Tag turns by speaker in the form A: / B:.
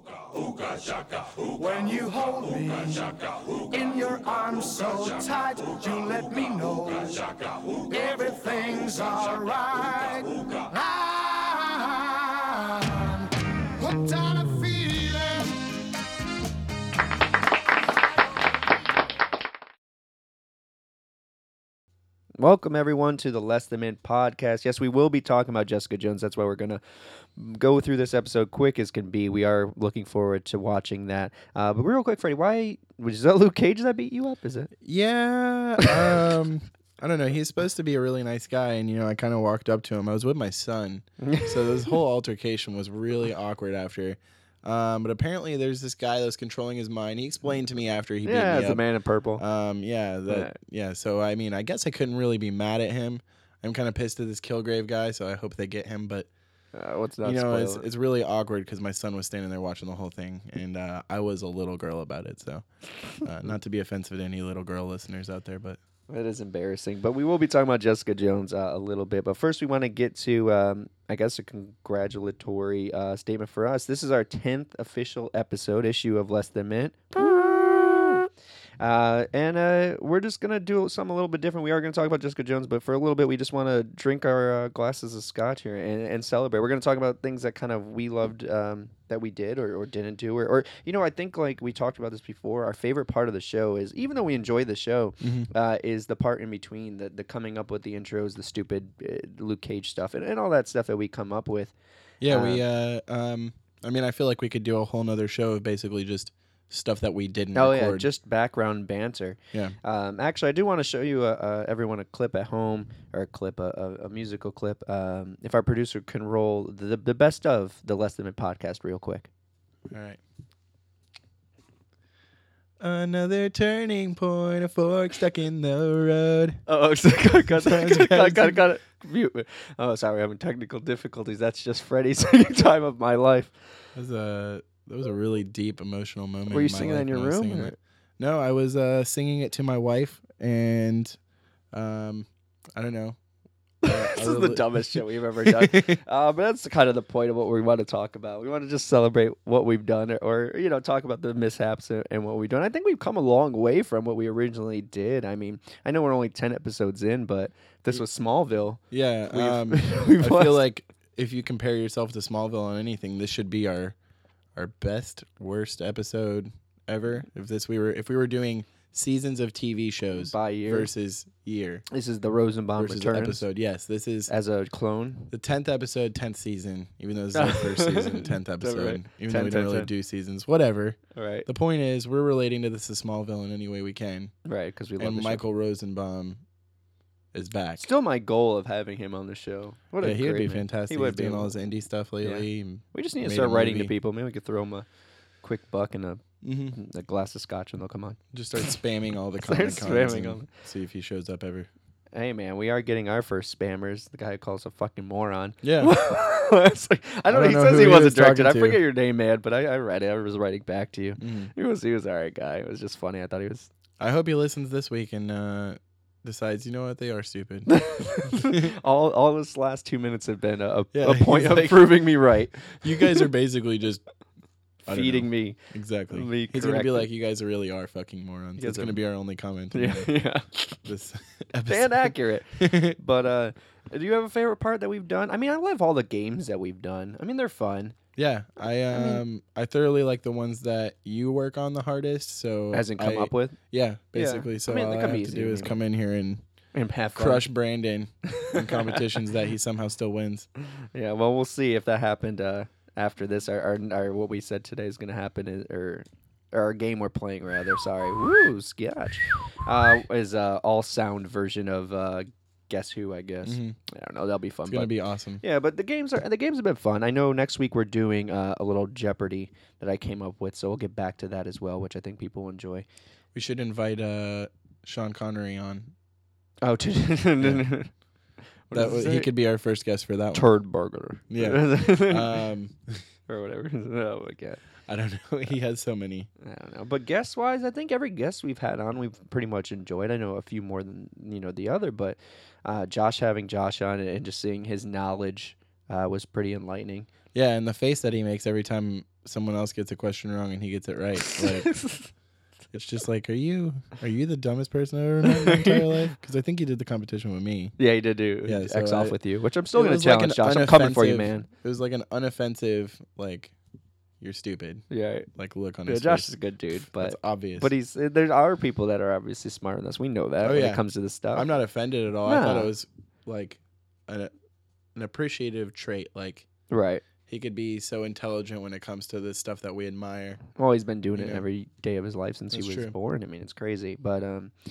A: When you hold me in your arms so tight, you let me know everything's alright. I'm hooked on a feeling.
B: Welcome everyone to the Less Than Man podcast. Yes, we will be talking about Jessica Jones. That's why we're gonna go through this episode quick as can be. We are looking forward to watching that. Uh, but real quick, Freddie, why was that Luke Cage that beat you up? Is it?
C: Yeah. Um, I don't know. He's supposed to be a really nice guy, and you know, I kind of walked up to him. I was with my son, so this whole altercation was really awkward after. Um, but apparently, there's this guy that's controlling his mind. He explained to me after he
B: Yeah,
C: beat me
B: it's the
C: up.
B: man in purple.
C: Um, yeah, that, yeah. So I mean, I guess I couldn't really be mad at him. I'm kind of pissed at this Kilgrave guy, so I hope they get him. But
B: Uh, what's that?
C: you know, it's,
B: spoil?
C: it's really awkward because my son was standing there watching the whole thing, and uh, I was a little girl about it. So, uh, not to be offensive to any little girl listeners out there, but
B: That is embarrassing. But we will be talking about Jessica Jones uh, a little bit. But first, we want to get to, um, I guess, a congratulatory uh, statement for us. This is our 10th official episode issue of Less Than Mint. Uh, and uh, we're just going to do something a little bit different. We are going to talk about Jessica Jones, but for a little bit, we just want to drink our uh, glasses of scotch here and, and celebrate. We're going to talk about things that kind of we loved um, that we did or, or didn't do. Or, or, you know, I think like we talked about this before, our favorite part of the show is, even though we enjoy the show, uh, is the part in between, the, the coming up with the intros, the stupid uh, Luke Cage stuff, and, and all that stuff that we come up with.
C: yeah, we. Uh, um, I mean, I feel like we could do a whole nother show of basically just stuff that we didn't.
B: Oh yeah,
C: record.
B: just background banter.
C: Yeah.
B: Um, actually, I do want to show you uh, uh, everyone a clip at home or a clip, a, a, a musical clip. Um, if our producer can roll the the best of the Less Than Mint podcast real quick.
C: All right. Another turning point, a fork stuck in the road.
B: Oh, got, got,
C: Sorry, got- got- got-
B: it. Mute. Oh, sorry, we're having technical difficulties. That's just Freddie's second time of my life.
C: That was a that was a really deep emotional moment.
B: Were you
C: in my
B: singing
C: life
B: in your
C: when I was
B: room,
C: singing
B: or-
C: it. No, I was uh, singing it to my wife, and um, I don't know.
B: this is the dumbest shit we've ever done. uh, but that's kind of the point of what we want to talk about. We want to just celebrate what we've done, or, or, you know, talk about the mishaps and, and what we've done. I think we've come a long way from what we originally did. I mean, I know we're only ten episodes in, but this was Smallville.
C: Yeah,
B: We've-
C: um,
B: we've
C: I feel
B: lost-
C: like if you compare yourself to Smallville on anything, this should be our our best worst episode ever. If this we were if we were doing seasons of TV shows
B: By year.
C: versus year
B: This is the Rosenbaum
C: versus
B: return
C: episode. Yes, this is
B: as a clone.
C: the tenth episode, tenth season. Even though this is our first season, tenth episode.
B: right.
C: Even
B: 10,
C: though we don't
B: 10,
C: really
B: 10.
C: do seasons, whatever.
B: All right,
C: The point is, we're relating to this as Smallville in any way we can,
B: right, because we love
C: and
B: the show.
C: Michael Rosenbaum is back.
B: Still, my goal of having him on the show. What
C: yeah,
B: a
C: he would
B: great
C: be
B: man.
C: fantastic.
B: He would
C: He's
B: be.
C: doing all his indie stuff lately.
B: We just need to
C: made a
B: start writing to
C: movie.
B: people. Maybe we could throw them a quick buck and a,
C: Mm-hmm.
B: a glass of scotch, and they'll come on.
C: Just start spamming all the
B: Start
C: Comic Cons
B: spamming
C: and
B: them.
C: see if he shows up ever.
B: Hey man, we are getting our first spammers. The guy who calls a fucking moron.
C: Yeah.
B: It's like- I don't know.
C: don't
B: He
C: know
B: says
C: who
B: he
C: he
B: wasn't
C: was
B: directed. I
C: talking to.
B: forget your name, man, but I, I read it. I was writing back to you.
C: Mhm.
B: He was he was all right guy. It was just funny. I thought he was.
C: I hope he listens this week and uh, decides, you know what, they are stupid.
B: all all this last two minutes have been a, a,
C: Yeah,
B: a point
C: he's
B: of
C: like-
B: proving me right,
C: you guys are basically just I don't know.
B: feeding me.
C: exactly.
B: Me
C: He's gonna be
B: corrected.
C: like, you guys really are fucking morons.
B: You guys
C: That's
B: are-
C: gonna be our only comment.
B: Yeah,
C: on
B: yeah.
C: This episode.
B: Damn accurate. But uh, do you have a favorite part that we've done? I mean, I love all the games that we've done. I mean, they're fun.
C: yeah, I um I, thoroughly like the ones that you work on the hardest. So
B: Hasn't come
C: I-
B: up with
C: Yeah, basically. So
B: I mean,
C: all
B: they
C: I
B: come
C: have to
B: easy,
C: do
B: I
C: is
B: mean.
C: come in here and
B: and have fun.
C: crush Brandon in competitions that he somehow still wins.
B: Yeah, well, we'll see if that happened uh, after this. Our, our, our what we said today is going to happen, is, or, or our game we're playing rather. Sorry, woo, sketch uh, is uh, all sound version of uh, Guess Who? I guess
C: Mhm.
B: I don't know. That'll be fun.
C: It's gonna
B: but-
C: be awesome.
B: yeah, but the games are the games have been fun. I know next week we're doing uh, a little Jeopardy that I came up with, so we'll get back to that as well, which I think people will enjoy.
C: We should invite uh Sean Connery on.
B: Oh, t- What
C: That
B: does
C: was,
B: it
C: he
B: say?
C: could be our first guest for that one.
B: turd burger.
C: Yeah. Um,
B: or whatever. oh my god.
C: I don't know. He has so many.
B: I don't know. But guest wise, I think every guest we've had on, we've pretty much enjoyed. I know a few more than you know the other, but uh, Josh having Josh on and just seeing his knowledge uh, was pretty enlightening.
C: Yeah, and the face that he makes every time someone else gets a question wrong and he gets it right. Like, it's just like, are you are you the dumbest person I've ever met in my entire life? Because I think you did the competition with me.
B: yeah, he did do
C: Yeah, so
B: X off
C: I-
B: with you, which I'm still
C: It
B: gonna
C: was like
B: challenge
C: an
B: Josh. I'm coming for you,
C: unoffensive-
B: man.
C: It was like an unoffensive, like you're stupid,
B: Yeah,
C: like look on
B: yeah
C: his
B: Josh
C: face.
B: is a good dude,
C: That's
B: but
C: obvious.
B: but he's eh, there are people that are obviously smarter than us. We know that
C: Oh,
B: when it
C: yeah.
B: comes to this stuff.
C: I'm not offended at all. I thought
B: uh, No.
C: it was like an, an appreciative trait. Like
B: right.
C: he could be so intelligent when it comes to the stuff that we admire.
B: Well, he's been doing
C: You
B: it
C: know.
B: every day of his life since he
C: That's
B: was
C: true.
B: born. I mean, it's crazy. But um,